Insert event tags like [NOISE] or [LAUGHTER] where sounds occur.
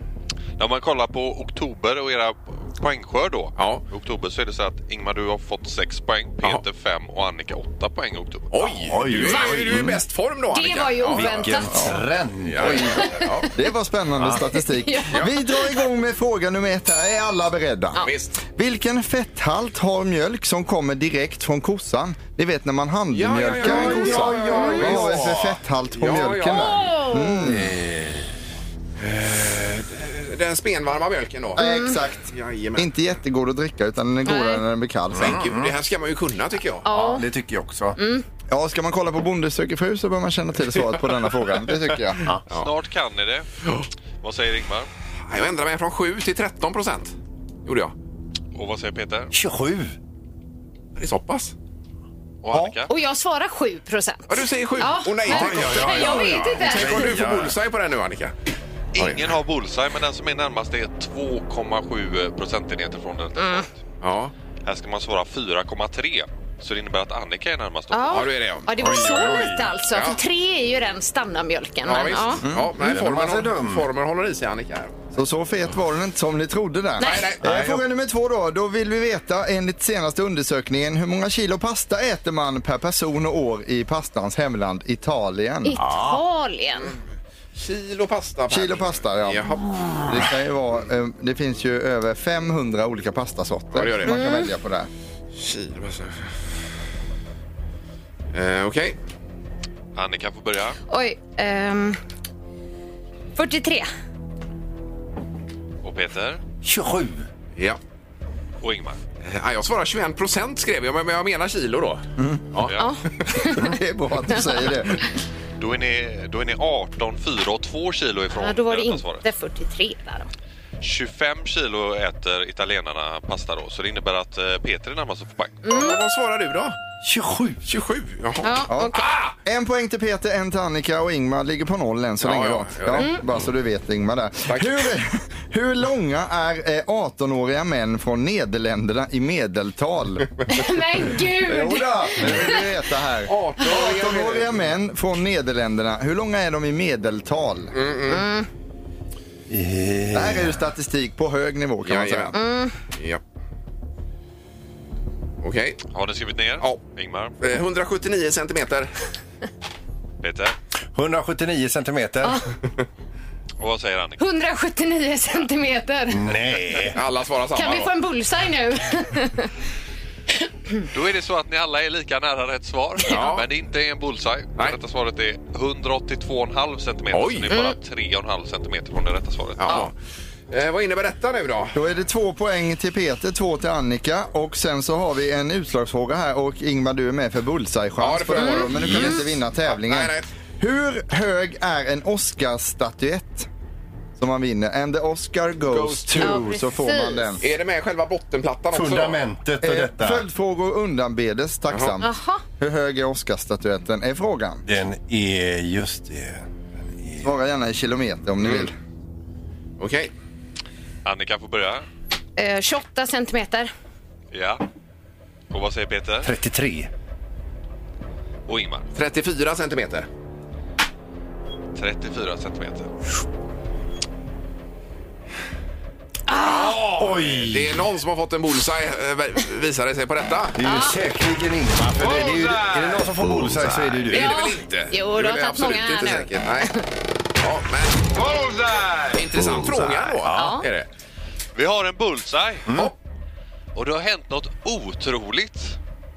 När man kollar på oktober och era poängskörd då. Ja. I oktober så är det så att Ingmar du har fått 6 poäng, Peter 5 och Annika 8 poäng i oktober. Oj, Oj, du är ju i bäst form då, Det Annika. var ju Ja, Vilken oväntat. trend! ja, Oj, ja, Det var spännande statistik. Vi drar igång med fråga nummer ett här. Är alla beredda? visst. Vilken fetthalt har mjölk som kommer direkt från kossan? Ni vet när man handmjölkar Ja, ja, ja, en kossa. ja, ja, Vad har vi ja. för fetthalt på Ja, mjölken ja. där? Oh. Den spenvarma mjölken då. Eh, Exakt. Jajamän. Inte jättegod att dricka utan den är godare Nej. när den blir kall. sen. Men gud, det här ska man ju kunna tycker jag. Ja, det tycker jag också. Ja, ska man kolla på Bonde söker fru så bör man känna till svaret på denna frågan. Det tycker jag. Snart kan ni det. Vad säger Ingmar? Jag ändrade mig från 7 till 13 procent. Gjorde jag. Och vad säger Peter? 27! Det är så pass. Och Annika? Och jag svarar 7 procent. Ja, du säger 7. Ja. Och nej, Nej. tänk om- Ja, ja, ja, Jag vet ja. inte. Tänk om du får bullseye på den nu, Annika. Ingen har bullseye, men den som är närmast är 2,7 procentenheter från den. Ja, Här ska man svara 4,3. Så det innebär att Annika är närmast. då. ja du är det ja. Ja, det var Oj, så oj, oj. lite alltså. Ja. För tre är ju den standardmjölken. Ja, men, visst. ja. Ja, nej, Mm. Man formen, är så dum. formen håller i sig, Annika. här. Så, så fet var den inte som ni trodde där. Nej, nej, Eh, Fråga nummer två då. Då vill vi veta enligt senaste undersökningen hur många kilo pasta äter man per person och år i pastans hemland Italien? Italien. Kilo pasta. Per. Kilo pasta, ja. Jaha. Det, kan ju vara, eh, det finns ju över 500 olika pastasorter Ja, det gör det. man kan välja på där. Kilo pasta. Eh, Okej. Annika får börja. Oj. ehm, 43. Och Peter? 27! Ja. Och Ingmar? Eh, Jag svarar 21 procent skrev jag, men men jag menar kilo då. Mm. Ja. Mm. Det är bra att du säger det. Då är ni, då är ni 18, 4 och 2 kilo ifrån Ja, då var det rätta svaret. inte 43 där då. [LAUGHS] 25 kilo äter italienarna pasta då, så det innebär att eh, Peter är närmast att få poäng. Vad- Vad svarar du då? 27! 27? Jaha. Ja, okej. En poäng till Peter, en till Annika och Ingmar ligger på noll än så Ja, länge. ja, då. ja, ja, ja. Bara så du vet Ingmar där. Tack. Hur, hur långa är eh, 18-åriga män från Nederländerna [LAUGHS] i medeltal? Men gud! Jodå, nu vill vi veta här. 18-åriga män från Nederländerna, hur långa är de i medeltal? Mm, Det här är ju statistik på hög nivå kan man säga. Jajamän. Mm. Ja. Okej. Har ni skrivit ner? Ja. Ingmar? Eh, 179 centimeter. Peter? 179 centimeter. Och vad säger Annika? 179 centimeter. Nej! Alla svarar samma Kan vi då. få en bullseye nu? Då är det så att ni alla är lika nära rätt svar. Ja. Men det inte är en bullseye. Nej. Det rätta svaret är 182,5 centimeter. Oj. Så ni är Mm. bara 3,5 centimeter från det rätta svaret. Ja. Eh, vad innebär detta nu då? Då är det två poäng till Peter, två till Annika och sen så har vi en utslagsfråga här och Ingmar du är med för Ja, bullseye-chans det på får den jag. här, men du kan Yes. inte vinna tävlingen. Nej, nej. Hur hög är en Oscarsstatyett som man vinner? And the Oscar goes, Goes to, to. Ja, så får man den. Är det med själva bottenplattan också? då? Fundamentet och Eh, detta. Följdfrågor undanbedes tacksamt. Jaha. Hur hög är Oscarsstatyetten? Är frågan. Den är just det. Svara gärna i kilometer om ni Mm. vill. Okej. Annika får börja. [LAUGHS] Eh, 28 centimeter. Ja. Och vad säger Peter? 33. Och Ingmar? 34 centimeter. 34 centimeter. Ja! Oj. Ah! Det är någon som har fått en bullseye, eh, visar det sig på detta. Det är ju säkerligen Ingmar. För det är, ju, är det någon som får bullseye så är det ju Det är du. det väl inte? Jo, är du har väl tagit absolut många inte nu. säkert. Nej. Ja, men intressant fråga då. Ja. Är det? Vi har en bullseye. Ja. Och det har hänt något otroligt.